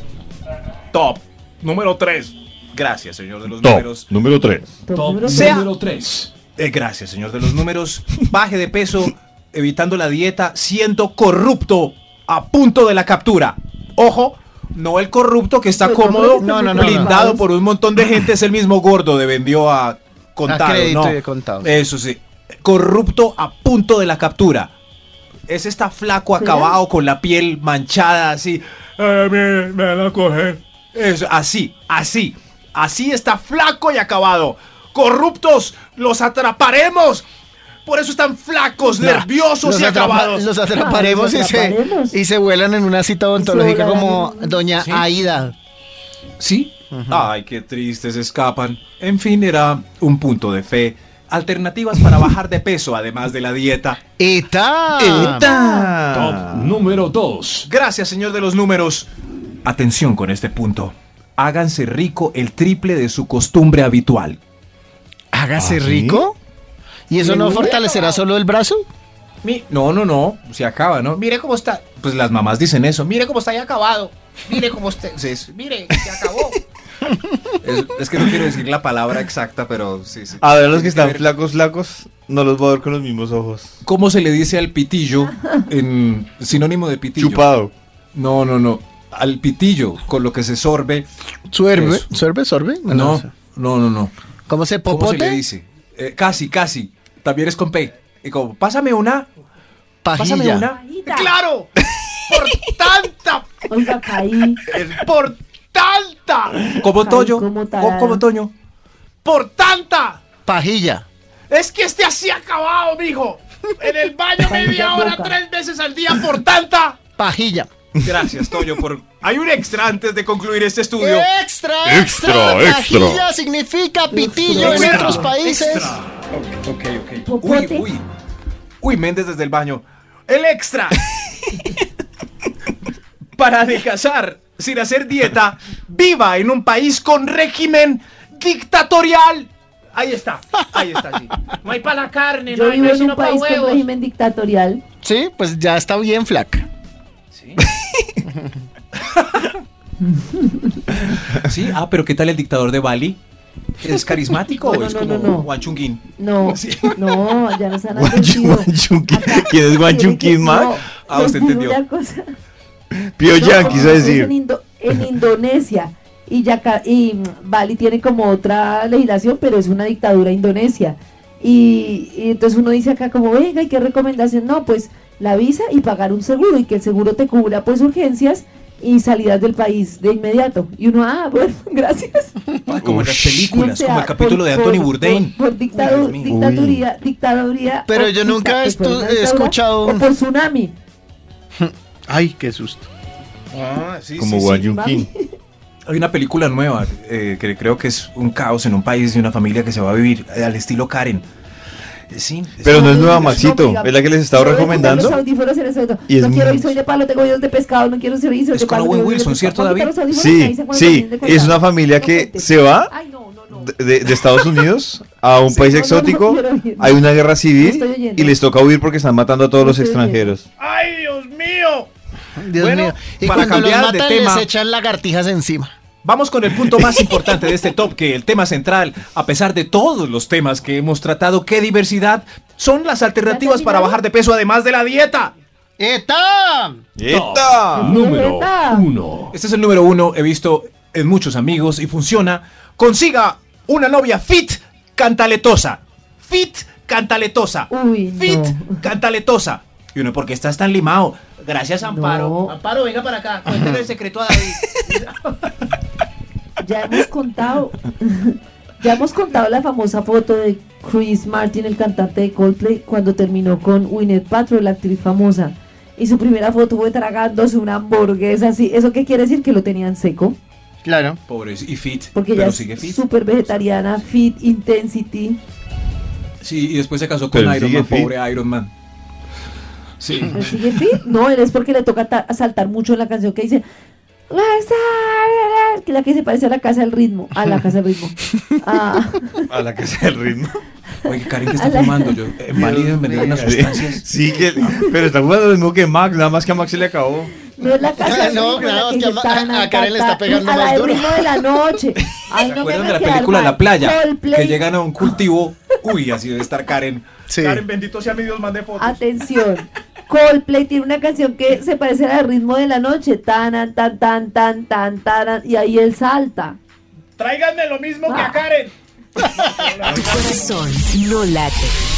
Top. Número 3. Gracias, señor de los números. número 3. Top Top número sea. número 3. Eh, gracias, señor de los números. Baje de peso, evitando la dieta, siendo corrupto, a punto de la captura. Ojo, no el corrupto que está Pues no, cómodo, no, no, no, blindado no. por un montón de gente, es el mismo gordo de vendió a contado. A crédito no. y de contado. Eso sí, corrupto a punto de la captura. Ese está flaco, acabado, con la piel manchada, así. Eh, "Ay, me, me van a coger. Eso, así, así. Así está flaco y acabado. Corruptos, los atraparemos. Por eso están flacos, nerviosos Los y atrapa- acabados. Los atraparemos, Ah, los Y, atraparemos. se, y se vuelan en una cita odontológica vuelan como en- Doña ¿Sí? Aida. ¿Sí? Ay, qué tristes escapan. En fin, era un punto de fe. Alternativas para bajar de peso, además de la dieta. ¡Eta! Top número 2. Gracias, señor de los números. Atención con este punto. Háganse rico el triple de su costumbre habitual. Hágase ¿Ah, sí? rico. ¿Y eso no Seguro. fortalecerá solo el brazo? Mi- no, no, no. Se acaba, ¿no? Mire cómo está. Pues las mamás dicen eso. Mire cómo está ya acabado. Mire cómo está. sí, sí. Mire, se acabó. Es, es que no quiero decir la palabra exacta, pero sí, sí. A ver, Tiene los que están ver flacos, flacos, no los voy a ver con los mismos ojos. ¿Cómo se le dice al pitillo en sinónimo de pitillo? Chupado. No, no, no. Al pitillo, con lo que se sorbe. ¿Suerbe? Eso. ¿Suerbe? ¿Sorbe? No, no No, sé. no, no, no. ¿Cómo se ¿Cómo popote? se le dice? Eh, casi, casi. También es con P. Y como, pásame una, pásame Pajilla. una. Pajita. ¡Claro! ¡Por tanta! Oiga, caí. ¡Por tanta! Como Ay, Toño. como co- tarada. como Toño. ¡Por tanta! Pajilla. Es que este así acabado, mijo. En el baño Pajilla media hora, loca. tres veces al día, por tanta. Pajilla. Gracias, Toño, por. Hay un extra antes de concluir este estudio. Extra, extra, Extra, extra. Pajilla significa pitillo en Extra, otros países. extra. Ok, ok. Uy, Popote. uy. Uy, Méndez desde el baño. El extra. Para adelgazar sin hacer dieta, viva en un país con régimen dictatorial. Ahí está, ahí está. sí. No hay para la carne, Yo no hay vivo en no hay un sino para país con huevos. régimen dictatorial. Sí, pues ya está bien flaca. Sí, ah, pero ¿qué tal el dictador de Bali? ¿Es carismático No, o es no, no, como no, no. Wang Chunguin? No, Sí. no, ya nos han Guanchu- advertido. Guanchunquín. Acá ¿Quién es tienen que- Guanchunquín, Max? no, Ah, les usted digo entendió. una cosa. Pio No, Yang porque quiso eso es En, decir. Indo- en Indonesia. Y, Yaca- y mm, Bali tiene como otra legislación, pero es una dictadura indonesia. Y, y entonces uno dice acá como, venga, ¿y qué recomendación? No, pues la visa y pagar un seguro y que el seguro te cubra pues urgencias y salidas del país de inmediato. Y uno, ah, bueno, gracias. Ah, Como en las películas, O sea, como el capítulo por- de por- Anthony Bourdain. Por, por dictadu- Uy, Dios mío. dictaduría, dictaduría. Pero o yo nunca estu- dicta- por una he dictadura escuchado o un- por tsunami. Ay, qué susto. Ah, sí, Como sí, sí. Guan Yun Kim. Hay una película nueva eh, que creo que es un caos en un país de una familia que se va a vivir eh, al estilo Karen. Eh, Sí, Pero no es nueva, Maxito, Maxito. Es la que les estaba No voy a quitar los recomendando. audífonos en ese momento. Y es no quiero muy- ir, soy de palo, tengo oídos de pescado, no quiero ser oídos Es de con palo. Owen tengo oídos de Wilson, ¿cierto, pescado. Voy a David? quitar los audífonos y ahí Sí, se acuerdan sí. de Es una contar. familia que se va de, de- de Estados Unidos a un país no, no, no exótico. quiero oír. Hay una guerra civil estoy oyendo. y les toca huir porque están matando a todos los extranjeros. ¡Ay, Dios mío! Dios Bueno, mío. Y para cuando los cambiar de matan tema- les echan lagartijas encima. Vamos con el punto más importante de este top, que el tema central, a pesar de todos los temas que hemos tratado, qué diversidad son las alternativas para bajar de peso además de la dieta. ¡Eta! ¡Eta! Número ¡Eta! uno. Este es el número uno, he visto en muchos amigos y funciona. Consiga una novia fit cantaletosa. Fit cantaletosa. Uy, no. Fit cantaletosa. Y uno, ¿por qué estás tan limado? Gracias, Amparo. Amparo, venga para acá, cuéntale el secreto a David. ya hemos contado, ya hemos contado la famosa foto de Chris Martin, el cantante de Coldplay, cuando terminó con Gwyneth Paltrow, la actriz famosa. Y su primera foto fue tragándose una hamburguesa así. ¿Eso qué quiere decir? Que lo tenían seco. Claro. Pobre, y fit. Porque pero ella sigue fit. es súper vegetariana, fit, intensity. Sí, y después se casó con Pero Iron sigue Man, fit. pobre Iron Man. Sí. ¿Pero sigue fit? No, él es porque le toca ta- saltar mucho en la canción que dice... "Let's start", Que es la que se parece a la casa del ritmo. A la casa del ritmo. Ah, A la que sea el ritmo. Oye, Karen, ¿qué está A la- fumando? Yo, eh, válido en vender unas sustancias. Sí, que, pero está jugando lo mismo que Max, nada más que a Max se le acabó. No es la casa del No, ritmo, la claro, que es que dice, a- a- "Tan, a Karen le está tan, tan", pegando a la más del duro. ritmo de la noche. Ay, ¿Se no me acuerdan voy de a la quedar película mal. La Playa? Coldplay, Que llegan a un cultivo. Uy, así debe estar Karen. Sí. Karen, bendito sea mi Dios, mande fotos. Ah, Atención. Coldplay tiene una canción que se parece al ritmo de la noche. Tan, tan, tan, tan, tan, tan, y ahí él salta. Tráiganme lo mismo que a Karen. Tu corazón no late.